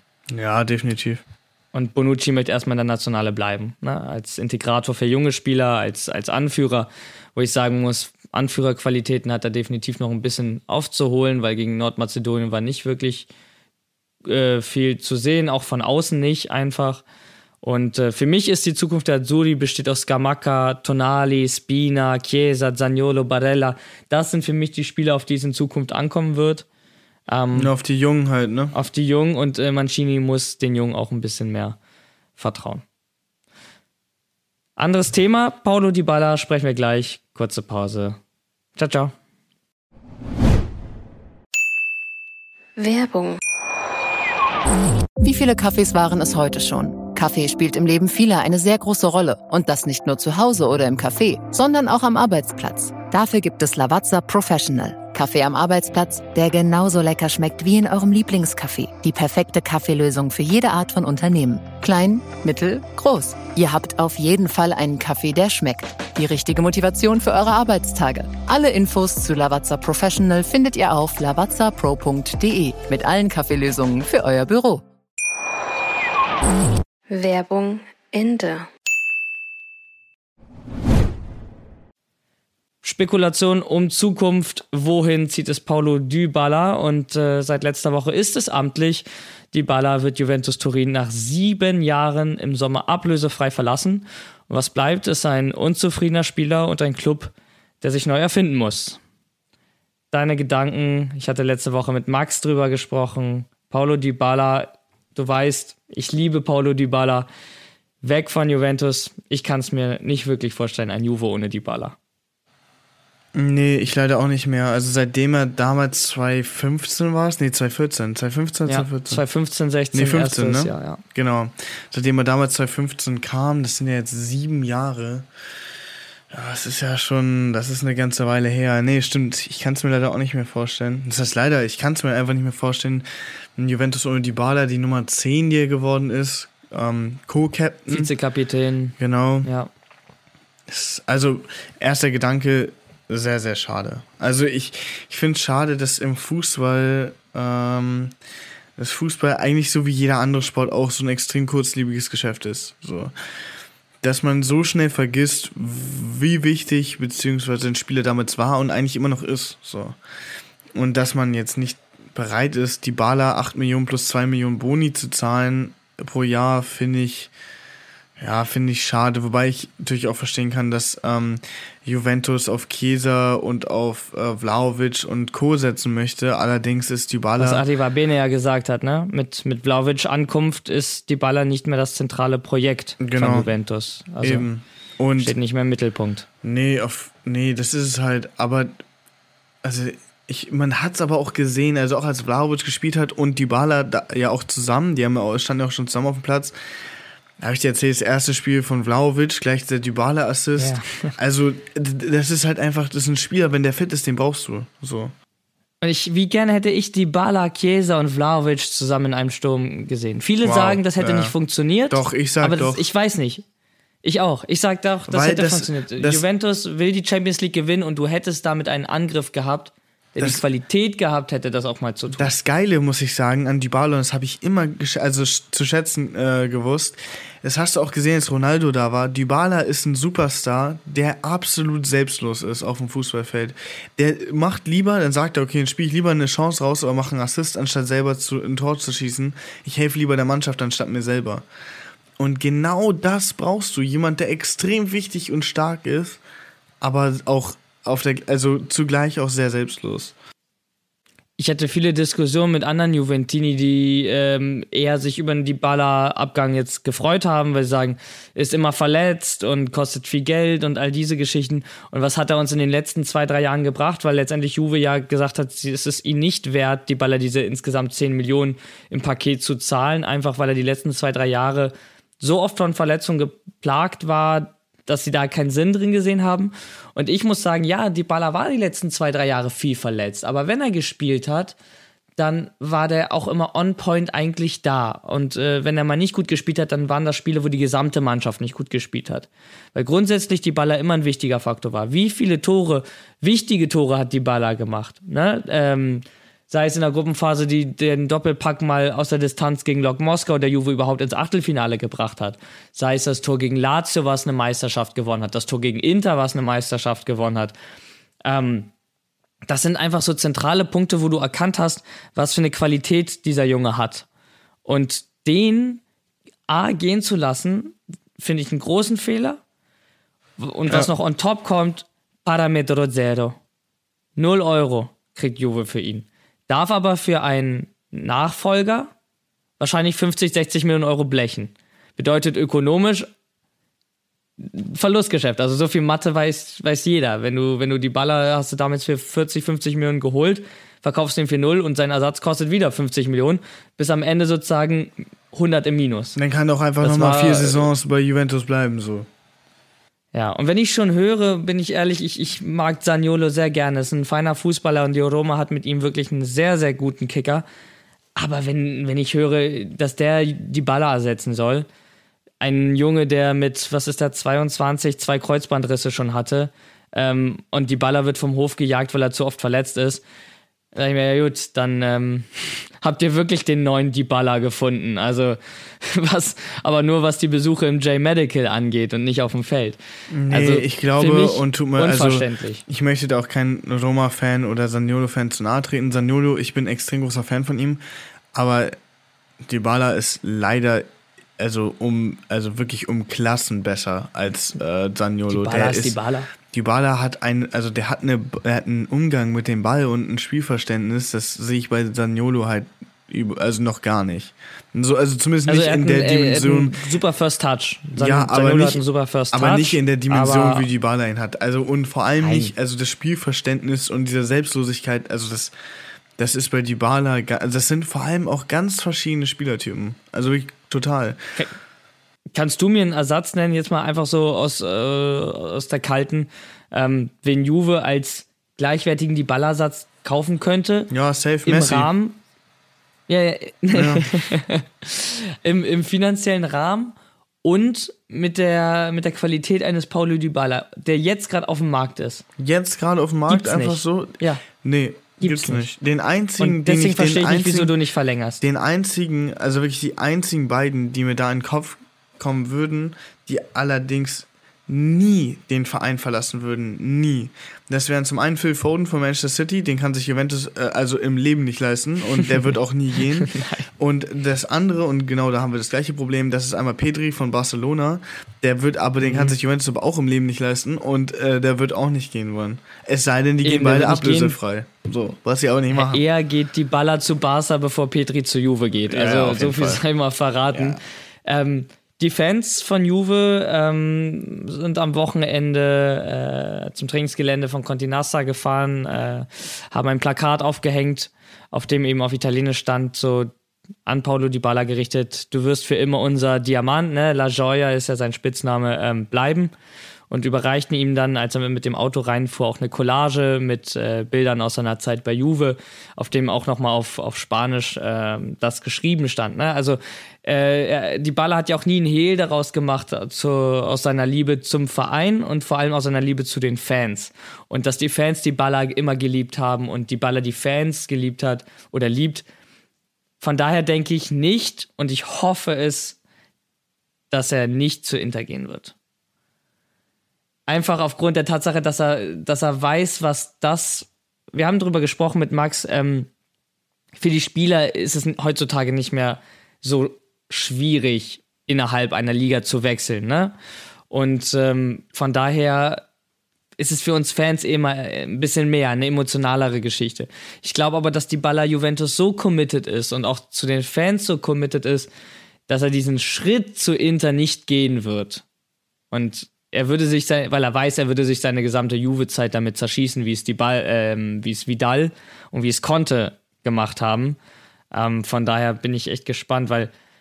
ja, definitiv. Und Bonucci möchte erstmal in der Nationale bleiben. Ne? Als Integrator für junge Spieler, als, als Anführer, wo ich sagen muss, Anführerqualitäten hat er definitiv noch ein bisschen aufzuholen, weil gegen Nordmazedonien war nicht wirklich äh, viel zu sehen, auch von außen nicht einfach. Und äh, für mich ist die Zukunft der Azzurri besteht aus Scamacca, Tonali, Spina, Chiesa, Zagnolo, Barella. Das sind für mich die Spieler, auf die es in Zukunft ankommen wird. Ähm, auf die Jungen halt, ne? Auf die Jungen und äh, Mancini muss den Jungen auch ein bisschen mehr vertrauen. Anderes Thema, Paulo Di Balla, sprechen wir gleich. Kurze Pause. Ciao, ciao. Werbung. Wie viele Kaffees waren es heute schon? Kaffee spielt im Leben vieler eine sehr große Rolle. Und das nicht nur zu Hause oder im Café, sondern auch am Arbeitsplatz. Dafür gibt es Lavazza Professional. Kaffee am Arbeitsplatz, der genauso lecker schmeckt wie in eurem Lieblingscafé. Die perfekte Kaffeelösung für jede Art von Unternehmen. Klein, mittel, groß. Ihr habt auf jeden Fall einen Kaffee, der schmeckt. Die richtige Motivation für eure Arbeitstage. Alle Infos zu Lavazza Professional findet ihr auf lavazzapro.de mit allen Kaffeelösungen für euer Büro. Werbung Ende. Spekulation um Zukunft. Wohin zieht es Paulo Dybala? Und äh, seit letzter Woche ist es amtlich. Dybala wird Juventus Turin nach sieben Jahren im Sommer ablösefrei verlassen. Und was bleibt, ist ein unzufriedener Spieler und ein Club, der sich neu erfinden muss. Deine Gedanken, ich hatte letzte Woche mit Max drüber gesprochen. Paulo Dybala, du weißt, ich liebe Paulo Dybala. Weg von Juventus. Ich kann es mir nicht wirklich vorstellen, ein Juve ohne Dybala. Nee, ich leider auch nicht mehr. Also seitdem er damals 2015 war es, nee, 2014, 2015, ja, 2014. 2015, 16, nee, 15, erstes, ne? Ja, ja. Genau. Seitdem er damals 2015 kam, das sind ja jetzt sieben Jahre. Ja, es ist ja schon, das ist eine ganze Weile her. Nee, stimmt, ich kann es mir leider auch nicht mehr vorstellen. Das heißt leider, ich kann es mir einfach nicht mehr vorstellen. Ein Juventus ohne Dybala, die Nummer 10, die er geworden ist, ähm, Co-Captain. Vizekapitän. Genau. Ja. Also, erster Gedanke, sehr, sehr schade. Also, ich, ich finde es schade, dass im Fußball, ähm, das Fußball eigentlich so wie jeder andere Sport auch so ein extrem kurzlebiges Geschäft ist. So. Dass man so schnell vergisst, wie wichtig beziehungsweise ein Spieler damals war und eigentlich immer noch ist. So. Und dass man jetzt nicht bereit ist, die Bala 8 Millionen plus 2 Millionen Boni zu zahlen pro Jahr, finde ich, ja, finde ich schade. Wobei ich natürlich auch verstehen kann, dass ähm, Juventus auf Chiesa und auf äh, Vlahovic und Co. setzen möchte. Allerdings ist Was Dybala... Arriva Bene ja gesagt hat, ne? Mit, mit Vlaovic Ankunft ist Baller nicht mehr das zentrale Projekt Genau. von Juventus. Also eben. Und steht nicht mehr im Mittelpunkt. Nee, auf, nee, das ist es halt. Aber, also, ich, man hat es aber auch gesehen, also auch als Vlahovic gespielt hat und Dybala da, ja auch zusammen, die haben standen ja auch schon zusammen auf dem Platz. Da habe ich dir erzählt, das erste Spiel von Vlahovic, gleich der Dybala-Assist. Ja. Also, das ist halt einfach, das ist ein Spieler, wenn der fit ist, den brauchst du. So. Und ich, wie gerne hätte ich die Bala, Chiesa und Vlaovic zusammen in einem Sturm gesehen. Viele Wow, sagen, das hätte ja. nicht funktioniert. Doch, ich sag aber das, doch. ich weiß nicht. Ich auch. Ich sag doch, das Weil hätte das- funktioniert. das- Juventus will die Champions League gewinnen und du hättest damit einen Angriff gehabt, der die Das- Qualität gehabt hätte, das auch mal zu tun. Das Geile, muss ich sagen, an Dybala, und das habe ich immer also zu schätzen äh, gewusst, das hast du auch gesehen, als Ronaldo da war. Dybala ist ein Superstar, der absolut selbstlos ist auf dem Fußballfeld. Der macht lieber, dann sagt er, okay, dann spiele ich lieber eine Chance raus oder mache einen Assist, anstatt selber zu, ein Tor zu schießen. Ich helfe lieber der Mannschaft, anstatt mir selber. Und genau das brauchst du. Jemand, der extrem wichtig und stark ist, aber auch auf der, also zugleich auch sehr selbstlos. Ich hatte viele Diskussionen mit anderen Juventini, die ähm, eher sich über den Dybala-Abgang jetzt gefreut haben, weil sie sagen, ist immer verletzt und kostet viel Geld und all diese Geschichten. Und was hat er uns in den letzten zwei, drei Jahren gebracht? Weil letztendlich Juve ja gesagt hat, es ist ihm nicht wert, Dybala diese insgesamt 10 Millionen im Paket zu zahlen, einfach weil er die letzten zwei, drei Jahre so oft von Verletzungen geplagt war, dass sie da keinen Sinn drin gesehen haben. Und ich muss sagen, ja, Dybala war die letzten zwei, drei Jahre viel verletzt. Aber wenn er gespielt hat, dann war der auch immer on point eigentlich da. Und äh, wenn er mal nicht gut gespielt hat, dann waren das Spiele, wo die gesamte Mannschaft nicht gut gespielt hat. Weil grundsätzlich die Baller immer ein wichtiger Faktor war. Wie viele Tore, wichtige Tore hat die Baller gemacht? Ne? Ähm, sei es in der Gruppenphase, die den Doppelpack mal aus der Distanz gegen Lok Moskau, der Juve überhaupt ins Achtelfinale gebracht hat. Sei es das Tor gegen Lazio, was eine Meisterschaft gewonnen hat. Das Tor gegen Inter, was eine Meisterschaft gewonnen hat. Ähm, das sind einfach so zentrale Punkte, wo du erkannt hast, was für eine Qualität dieser Junge hat. Und den A gehen zu lassen, finde ich einen großen Fehler. Und was Ja. noch on top kommt, Parametro Zero. Null Euro kriegt Juve für ihn. Darf aber für einen Nachfolger wahrscheinlich 50, 60 Millionen Euro blechen. Bedeutet ökonomisch Verlustgeschäft. Also so viel Mathe weiß, weiß jeder. Wenn du, wenn du die Baller hast du damals für 40, 50 Millionen geholt, verkaufst den für null und sein Ersatz kostet wieder 50 Millionen, bis am Ende sozusagen 100 im Minus. Dann kann doch einfach nochmal vier Saisons bei Juventus bleiben, so. Ja, und wenn ich schon höre, bin ich ehrlich, ich, ich mag Zaniolo sehr gerne. Ist ein feiner Fußballer und die Roma hat mit ihm wirklich einen sehr, sehr guten Kicker. Aber wenn, wenn ich höre, dass der die Baller ersetzen soll, ein Junge, der mit, was ist der, 22, zwei Kreuzbandrisse schon hatte, ähm, und die Baller wird vom Hof gejagt, weil er zu oft verletzt ist, sag ich mir, ja gut, dann ähm, habt ihr wirklich den neuen Dybala gefunden. Also was, aber nur was die Besuche im J-Medical angeht und nicht auf dem Feld. Nee, Also, ich glaube, und tut mir also, ich möchte da auch kein Roma-Fan oder Saniolo-Fan zu nahe treten. Saniolo, ich bin extrem großer Fan von ihm, aber Dybala ist leider also um also wirklich um Klassen besser als äh, Saniolo. Dybala der ist Dybala. Dybala hat ein, also der hat eine, er hat einen Umgang mit dem Ball und ein Spielverständnis, das sehe ich bei Saniolo halt also noch gar nicht. So, also zumindest Also nicht in der einen, äh, hat Dimension. einen super First Touch. San, ja, aber Zaniolo nicht, hat einen super First aber Touch. nicht in der Dimension, aber wie Dybala ihn hat. Also und vor allem Nein. nicht, also das Spielverständnis und diese Selbstlosigkeit, also das, das ist bei Dybala, also das sind vor allem auch ganz verschiedene Spielertypen. Also total. kannst du mir einen Ersatz nennen, jetzt mal einfach so aus, äh, aus der kalten, ähm, wen Juve als gleichwertigen die Ballersatz kaufen könnte? Ja, safe Im Messi. Rahmen. Ja, ja. Ja. Im, Im finanziellen Rahmen und mit der, mit der Qualität eines Paulo Dybala, der jetzt gerade auf dem Markt ist. Jetzt gerade auf dem Markt Gibt's einfach nicht. so. Ja. Nee, Gibt's gibt's, nicht. Den einzigen, Und den deswegen ich, verstehe den ich nicht, wieso du nicht verlängerst. Den einzigen, also wirklich die einzigen beiden, die mir da in den Kopf kommen würden, die allerdings nie den Verein verlassen würden. Nie. Das wären zum einen Phil Foden von Manchester City, den kann sich Juventus äh, also im Leben nicht leisten und der wird auch nie gehen. und das andere, und genau da haben wir das gleiche Problem, das ist einmal Pedri von Barcelona, der wird aber, den kann Mhm. sich Juventus aber auch im Leben nicht leisten und äh, der wird auch nicht gehen wollen. Es sei denn, die Eben, gehen beide ablösefrei. So, was sie auch nicht machen. Eher geht die Baller zu Barca, bevor Petri zu Juve geht. Ja, Also ja, so viel Fall. sei mal verraten. Ähm, die Fans von Juve ähm, sind am Wochenende äh, zum Trainingsgelände von Continassa gefahren, äh, haben ein Plakat aufgehängt, auf dem eben auf Italienisch stand, so an Paulo Dybala gerichtet, du wirst für immer unser Diamant, ne? La Gioia ist ja sein Spitzname, ähm, bleiben. Und überreichten ihm dann, als er mit dem Auto reinfuhr, auch eine Collage mit äh, Bildern aus seiner Zeit bei Juve, auf dem auch nochmal auf, auf Spanisch ähm, das geschrieben stand. Ne? Also äh, er- Dybala hat ja auch nie einen Hehl daraus gemacht äh, zu, aus seiner Liebe zum Verein und vor allem aus seiner Liebe zu den Fans. Und dass die Fans Dybala immer geliebt haben und Dybala die Fans geliebt hat oder liebt, von daher denke ich nicht und ich hoffe es, dass er nicht zu Inter gehen wird. Einfach aufgrund der Tatsache, dass er, dass er weiß, was das. Wir haben darüber gesprochen mit Max. Ähm, für die Spieler ist es heutzutage nicht mehr so schwierig, innerhalb einer Liga zu wechseln. Ne? Und ähm, von daher ist es für uns Fans eh mal ein bisschen mehr, eine emotionalere Geschichte. Ich glaube aber, dass die Baller Juventus so committed ist und auch zu den Fans so committed ist, dass er diesen Schritt zu Inter nicht gehen wird. Und er würde sich, sein, weil er weiß, er würde sich seine gesamte Juve-Zeit damit zerschießen, wie es die Ball, ähm, wie es Vidal und wie es Conte gemacht haben. Ähm, von daher bin ich echt gespannt, weil